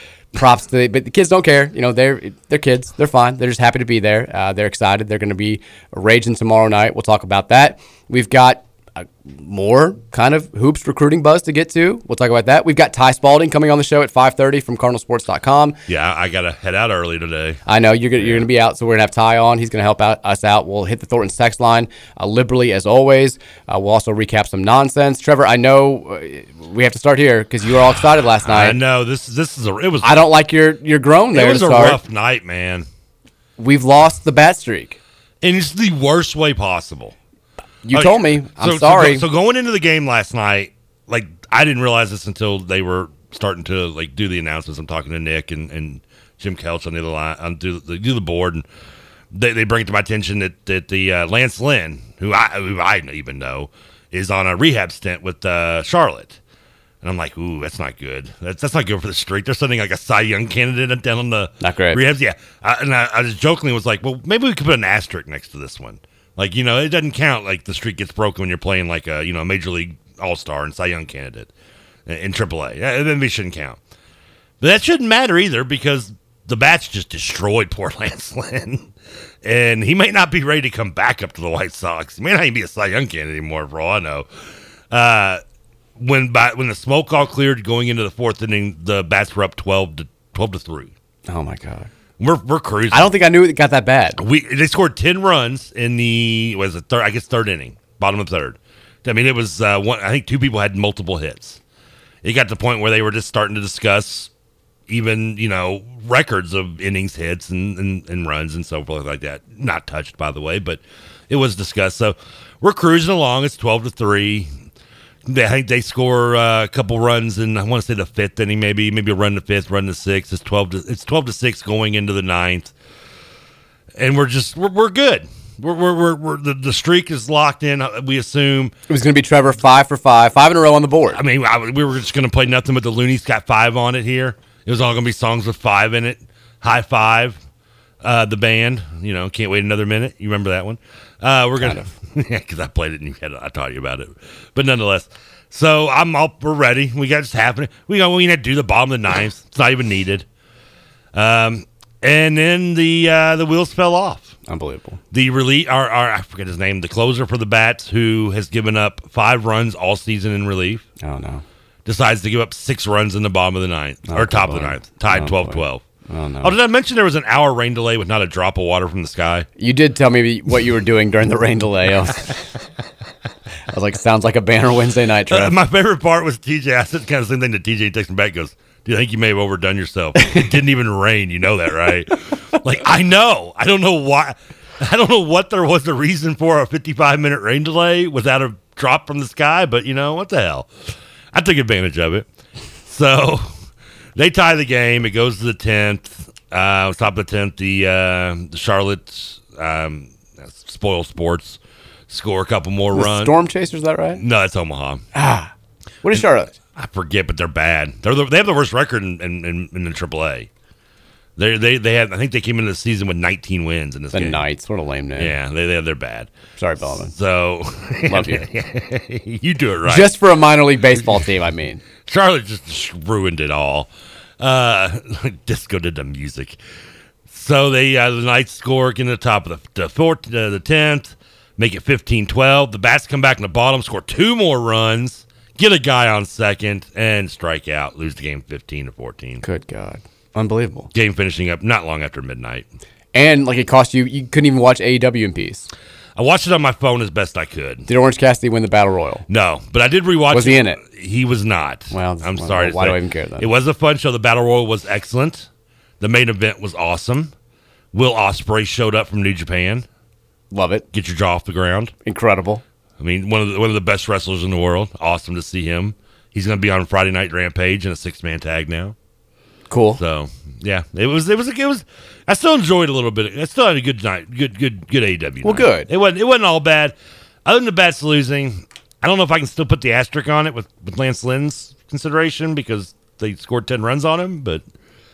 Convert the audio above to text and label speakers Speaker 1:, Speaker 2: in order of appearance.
Speaker 1: props to the, but the kids don't care. You know, they're they're kids. They're fine. They're just happy to be there. Uh, they're excited. They're going to be raging tomorrow night. We'll talk about that. We've got uh, more kind of hoops recruiting buzz to get to. We'll talk about that. We've got Ty Spalding coming on the show at 5:30 from CardinalSports.com.
Speaker 2: yeah, I gotta head out early today.
Speaker 1: I know you're gonna, you're going to be out, so we're going to have Ty on. He's going to help out us out. We'll hit the Thornton's text line uh, liberally as always. Uh, we'll also recap some nonsense. Trevor, I know uh, we have to start here because you were all excited last night.
Speaker 2: I know this this is a it was
Speaker 1: I don't like your your groan there.
Speaker 2: it was
Speaker 1: to
Speaker 2: a
Speaker 1: start.
Speaker 2: rough night, man,
Speaker 1: We've lost the bat streak.
Speaker 2: and it's the worst way possible.
Speaker 1: You
Speaker 2: Okay,
Speaker 1: told me. I'm
Speaker 2: so- so
Speaker 1: sorry.
Speaker 2: go- So, going into the game last night, like I didn't realize this until they were starting to like do the announcements. I'm talking to Nick and, and Jim Kelch on the other line, on do the do the board, and they, they bring it to my attention that that the uh, Lance Lynn, who I who I even know, is on a rehab stint with uh, Charlotte. And I'm like, ooh, that's not good. That's that's not good for the streak. They're sending like a Cy Young candidate down on the
Speaker 1: Not great.
Speaker 2: rehabs. Yeah, uh, and I, I just jokingly was like, well, maybe we could put an asterisk next to this one. Like, you know, it doesn't count. Like the streak gets broken when you're playing like a you know a major league all star and Cy Young candidate in, AAA. Then it shouldn't count. But that shouldn't matter either because the bats just destroyed poor Lance Lynn. And he may not be ready to come back up to the White Sox. He may not even be a Cy Young candidate anymore, for all I know. Uh, when by, when the smoke all cleared going into the fourth inning, the bats were up twelve to twelve to three.
Speaker 1: oh my god.
Speaker 2: We're we're cruising.
Speaker 1: I don't think I knew it got that bad.
Speaker 2: We they scored ten runs in the was it third? I guess third inning, bottom of third. I mean, it was uh, one. I think two people had multiple hits. It got to the point where they were just starting to discuss even you know records of innings hits and, and, and runs and so forth like that. Not touched by the way, but it was discussed. So we're cruising along. It's twelve to three. They, I think they score uh, a couple runs and I want to say the fifth inning, maybe maybe a run to fifth, run to sixth. It's twelve to it's twelve to six going into the ninth and we're just we're, we're good. We're, we're, we're, we're the, the streak is locked in. uh, We assume.
Speaker 1: It was going to be Trevor five for five, five in a row on the board.
Speaker 2: I mean, I, we were just going to play nothing but the Luniz got five on it here. It was all going to be songs with five in it. Hi-Five, uh, the band. You know, can't wait another minute. You remember that one? Uh, we're gonna, yeah, because I played it and you had I taught you about it. But nonetheless, so I'm all we're ready. We got it's happening. We got we need to do the bottom of the ninth. It's not even needed. Um, and then the uh, the wheels fell off.
Speaker 1: Unbelievable.
Speaker 2: The relief, our, our I forget his name, the closer for the Bats, who has given up five runs all season in relief,
Speaker 1: Oh no.
Speaker 2: decides to give up six runs in the bottom of the ninth
Speaker 1: Oh,
Speaker 2: or top of the ninth, tied
Speaker 1: Oh,
Speaker 2: 12 12.
Speaker 1: Oh no.
Speaker 2: Oh, did I mention there was an hour rain delay with not a drop of water from the sky?
Speaker 1: You did tell me what you were doing during the rain delay. I was, I was like, sounds like a banner Wednesday night,
Speaker 2: Uh,
Speaker 1: Trev.
Speaker 2: my favorite part was TJ. I said kind of the same thing to TJ. He texted me back. Goes, "Do you think you may have overdone yourself? It didn't even rain. You know that, right? like I know. I don't know why. I don't know what there was the reason for a 55 minute rain delay without a drop from the sky. But you know what the hell? I took advantage of it. So they tie the game. It goes to the 10th. Uh, top of the 10th, the uh, the Charlotte um, Spoil Sports score a couple more
Speaker 1: The
Speaker 2: runs.
Speaker 1: Storm Chasers, is that right?
Speaker 2: No, it's Omaha.
Speaker 1: Ah. What is Charlotte?
Speaker 2: I forget, but they're bad. They're the, they have the worst record in, in, in, in the AAA. They they they have. I think they came into the season with 19 wins in this
Speaker 1: The
Speaker 2: game.
Speaker 1: Knights. What a lame name.
Speaker 2: Yeah, they they they're bad.
Speaker 1: Sorry, Bellman.
Speaker 2: So
Speaker 1: Love you.
Speaker 2: you do it right.
Speaker 1: Just for a minor league baseball team, I mean.
Speaker 2: Charlotte just ruined it all. Uh, Disco did the music. So they uh, the Knights score in the top of the the fourth, uh, the tenth, make it 15-12. The Bats come back in the bottom, score two more runs, get a guy on second, and strike out, lose the game fifteen to fourteen.
Speaker 1: Good God, unbelievable.
Speaker 2: Game finishing up not long after midnight.
Speaker 1: And like it cost you, you couldn't even watch AEW in peace.
Speaker 2: I watched it on my phone as best I could.
Speaker 1: Did Orange Cassidy win the Battle Royal?
Speaker 2: No, but I did rewatch.
Speaker 1: Was he in it?
Speaker 2: He was not.
Speaker 1: Well,
Speaker 2: I'm
Speaker 1: well,
Speaker 2: sorry.
Speaker 1: why do. I even care then?
Speaker 2: It was a fun show. The battle royal was excellent. The main event was awesome. Will Ospreay showed up from New Japan.
Speaker 1: Love it.
Speaker 2: Get your jaw off the ground.
Speaker 1: Incredible.
Speaker 2: I mean, one of the, one of the best wrestlers in the world. Awesome to see him. He's going to be on Friday Night Rampage in a six man tag now.
Speaker 1: Cool.
Speaker 2: So yeah, it was it was it was. I still enjoyed a little bit. I still had a good night. Good good good AEW.
Speaker 1: Well,
Speaker 2: night.
Speaker 1: good.
Speaker 2: It wasn't it wasn't all bad. Other than the Bats losing, I don't know if I can still put the asterisk on it with, with Lance Lynn's consideration because they scored 10 runs on him, but